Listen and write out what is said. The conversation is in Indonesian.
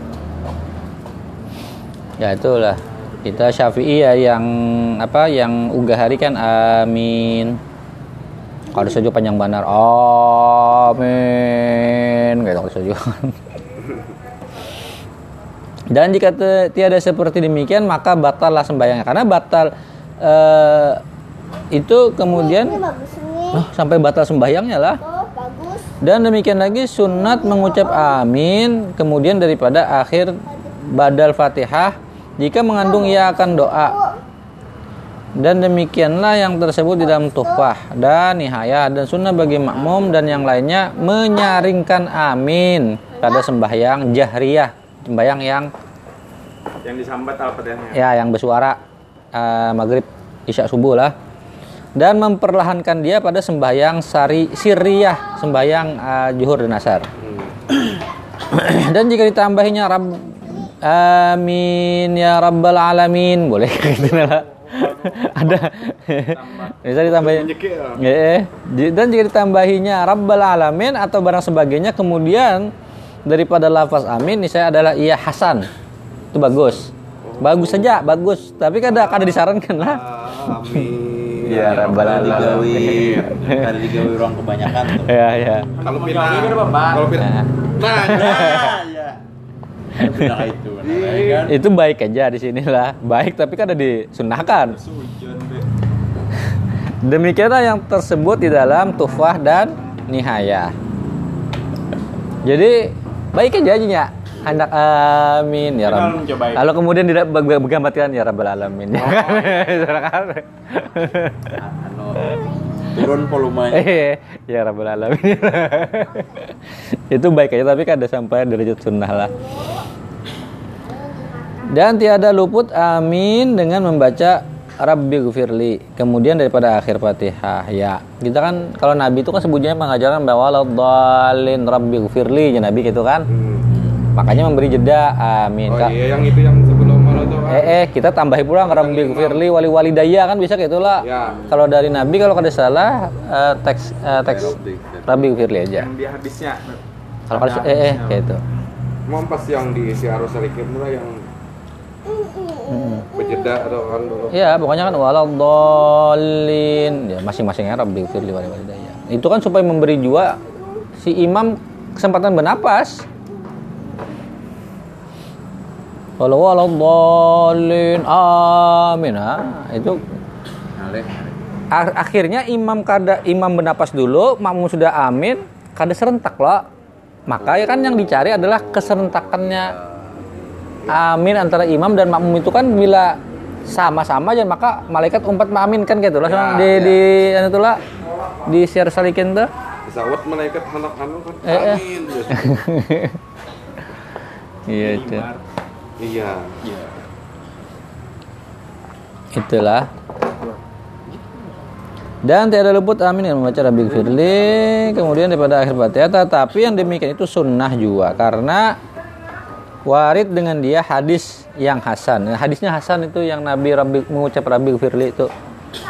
Ya itulah. Kita Syafi'i ya yang apa yang unggah hari kan amin. Kalau saja panjang benar amin gitu kalau saja. Dan jika tiada seperti demikian maka batallah sembahyangnya karena batal eh, itu kemudian oh, sampai batal sembahyangnya lah. Oh. Dan demikian lagi sunat mengucap amin kemudian daripada akhir badal fatihah jika mengandung ia akan doa. Dan demikianlah yang tersebut di dalam tuhfah dan nihayah dan sunnah bagi makmum dan yang lainnya menyaringkan amin pada sembahyang jahriyah sembahyang yang Yang disambat al-fatihahnya. ya yang bersuara eh, maghrib isya subuh lah dan memperlahankan dia pada sembahyang sari sirriyah sembahyang eh, juhur dan asar dan jika ditambahinya rab amin ya rabbal alamin. Boleh gitu lah. Ada. Bisa ditambahin. Di- dan jika ditambahinya rabbal alamin atau barang sebagainya kemudian daripada lafaz amin ini saya adalah iya hasan. Itu bagus. Bagus saja bagus. Tapi kadang kadang disarankan lah. Amin. Ya, Rabbal Alamin. kalau digawe orang kebanyakan tuh. ya ya Kalau kan, Bang? kalau pindah, Nah, nah, nah, ya. Itu, nah, kan? itu baik aja di sinilah baik tapi kan ada disunahkan. Demikianlah yang tersebut di dalam tufah dan nihayah. Jadi baik aja aja hendak amin ya Rabb. mencobain. Lalu kemudian tidak bergambarkan ya Rabbal alamin. Silakan. Anu, turun volumenya. Eh, ya Rabbal alamin. Itu baik aja tapi kan ada sampai derajat sunnah lah. Dan tiada luput amin dengan membaca Rabbi gufirli Kemudian daripada akhir Fatihah ya. Kita kan kalau Nabi itu kan sebutnya mengajarkan bahwa dalin Rabbi gufirli ya Nabi gitu kan. Makanya memberi jeda amin. Oh Kak. iya yang itu yang Eh, eh kita tambahi pulang Rabbi gufirli wali walidaya kan bisa kayak itulah. Ya. Kalau dari Nabi kalau ada salah eh, teks eh, teks Rabbi gufirli aja. Yang di hadisnya. Kalau kalau eh eh kayak itu. Mau pas yang di si Arus lah yang berjeda atau kan dulu. Iya, pokoknya kan waladhdallin. Ya, masing-masingnya Rabbi firli wali walidayya. Itu kan supaya memberi juga si imam kesempatan bernapas. Kalau waladhdallin amin. Ah, itu akhirnya imam kada imam bernapas dulu, makmum sudah amin, kada serentak loh. Maka ya kan yang dicari adalah keserentakannya amin antara imam dan makmum itu kan bila sama-sama aja maka malaikat umpat kan gitu lah Ya, di ya. di anu tuh lah di share salikin tuh Pesawat malaikat anak anu kan. Eh, eh. Amin. iya itu Iya. itulah. Dan tiada luput amin yang membaca Rabbi Firli. Kemudian daripada akhir Fatihah tetapi yang demikian itu sunnah juga. Karena warid dengan dia hadis yang hasan. Nah, hadisnya hasan itu yang Nabi Rabbi mengucap Rabbi Firli itu.